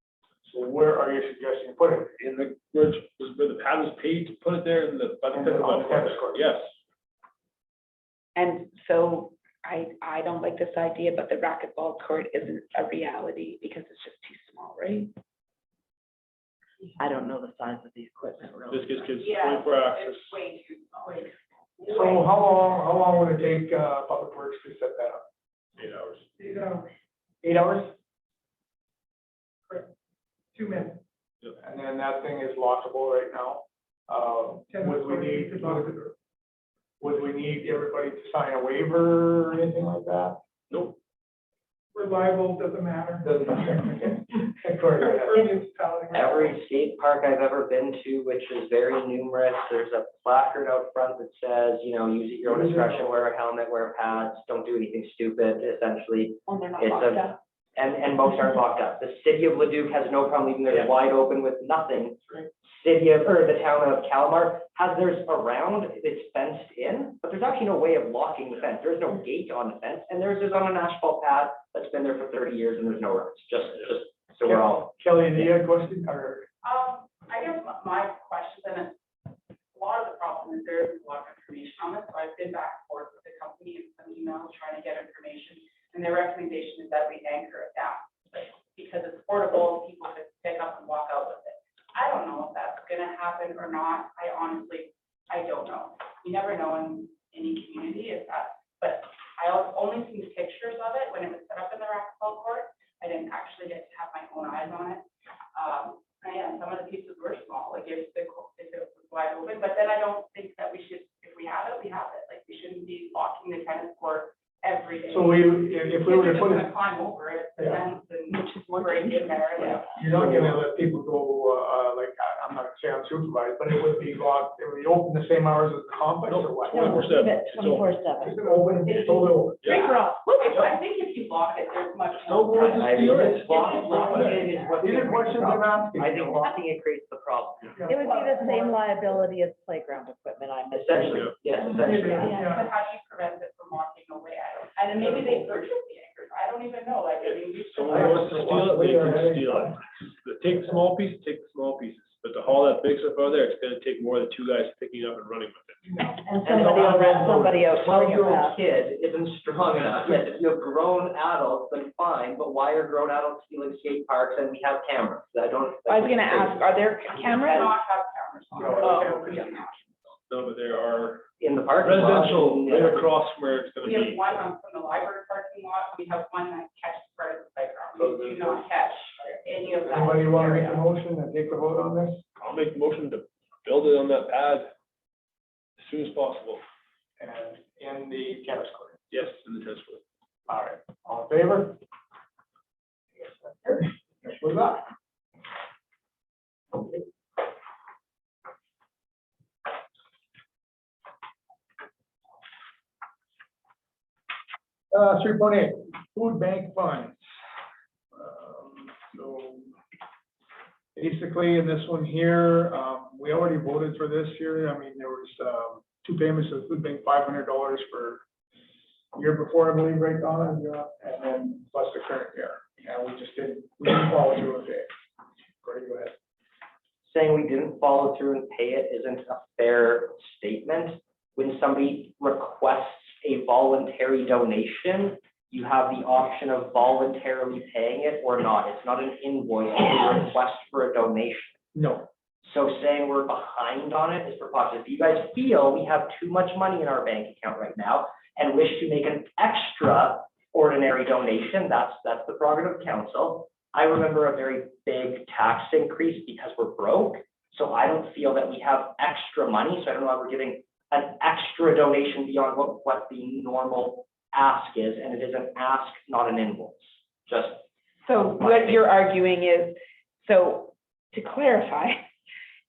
So where are you suggesting putting it? in the, where it's- where the pad was paid to put it there in the. by the- In the- on the tennis court. Yes, And so I, I don't like this idea, but the racquetball court isn't a reality because it's just too small, right? I don't know the size of the equipment really. this gives kids twenty-four access. So how long, how long would it take, uh, Public Works to set that up? Eight hours. Eight hours? two minutes. And then that thing is lockable right now. Uh, Ten would we minutes, need, it's locked. would we need everybody to sign a waiver or anything like that? Nope, Reliable, doesn't matter. Doesn't matter. Of course, Or municipality. Every skate park I've ever been to, which is very numerous, there's a placard out front that says, you know, use at your Mm-hmm. own discretion, wear a helmet, wear pads, don't do anything stupid, essentially. When they're not It's locked a- up. And, and most aren't locked up. The city of Leduc has no problem leaving theirs wide open with nothing. City of, or the town of Calamar has theirs around, it's fenced in, but there's actually no way of locking the fence. There's no gate on the fence, and theirs is on an asphalt pad that's been there for thirty years and there's no roads, just, just, so we're all Kelly, do you have a question or? Um, I guess my question, is a lot of the problem is there isn't a lot of information on this, so I've been back and forth with the company and some emails trying to get information. And their recommendation is that we anchor it down, like, because it's portable, people could pick up and walk out with it. I don't know if that's gonna happen or not, I honestly, I don't know. You never know in any community if that, but I al- only seen pictures of it when it was set up in the racquetball court. I didn't actually get to have my own eyes on it. Um, and some of the pieces were small, like if the, co- if it was wide open, but then I don't think that we should, if we have it, we have it, like, we shouldn't be locking the tennis court every day. So we, if if we were to put it, Kids are just gonna climb over it, the Yeah. fence and break in there, and you're not gonna let people go, uh, uh, like, I- I'm not gonna say I'm supervised, but it would be locked, it would be open the same hours as the complex or what? No, Twenty-four leave seven. it twenty-four seven. It's been open, it's still open. Yeah. I think if you lock it, there's much more. Snowboards I is think yours. it's blocking, blocking it is what. These are questions I'm asking. I think blocking it creates the problem. It would be the same liability as playground equipment, I'm assuming. Essentially, yes, essentially. Yeah, But how do you prevent it from walking away? I don't, and then maybe they purchase the anchors. I don't even know, like, I mean, we. If someone wants to steal it, they can steal it. But Take the small pieces, take the small pieces, but to haul that big stuff out of there, it's gonna take more than two guys picking up and running with it. And somebody will rent somebody out to bring it Twelve-year-old back. kid isn't strong enough, yes, if you're grown adults, then fine, but why are grown adults stealing skate parks and we have cameras? I don't. I was gonna ask, are there Do cameras? Not have cameras on. No, Oh, we yeah. No, but there are In the parking lot. residential yeah. right across where it's gonna We have be. one on from the library parking lot. We have one that catches part of the playground. So We there's- do not catch any of that. Anybody wanna make area. a motion and take a vote on this? I'll make a motion to build it on that pad as soon as possible. And in the tennis court. Yes, in the tennis court. All right, all in favor? Yes, with that. Uh, three point eight, food bank funds. Um, So basically, in this one here, um, we already voted for this here. I mean, there was, um, two payments of food bank, five hundred dollars for year before, I believe, right, Donna, and, uh, and then plus the current year. Yeah, we just didn't, we didn't follow through with it. Gordy, go ahead. saying we didn't follow through and pay it isn't a fair statement. When somebody requests a voluntary donation, you have the option of voluntarily paying it or not. It's not an invoice, it's a request for a donation. No. So saying we're behind on it is preposterous. If you guys feel we have too much money in our bank account right now and wish to make an extra ordinary donation, that's, that's the prerogative of council. I remember a very big tax increase because we're broke, so I don't feel that we have extra money, so I don't know why we're giving an extra donation beyond what, what the normal ask is, and it is an ask, not an invoice. Just, So what you're arguing is, so to clarify,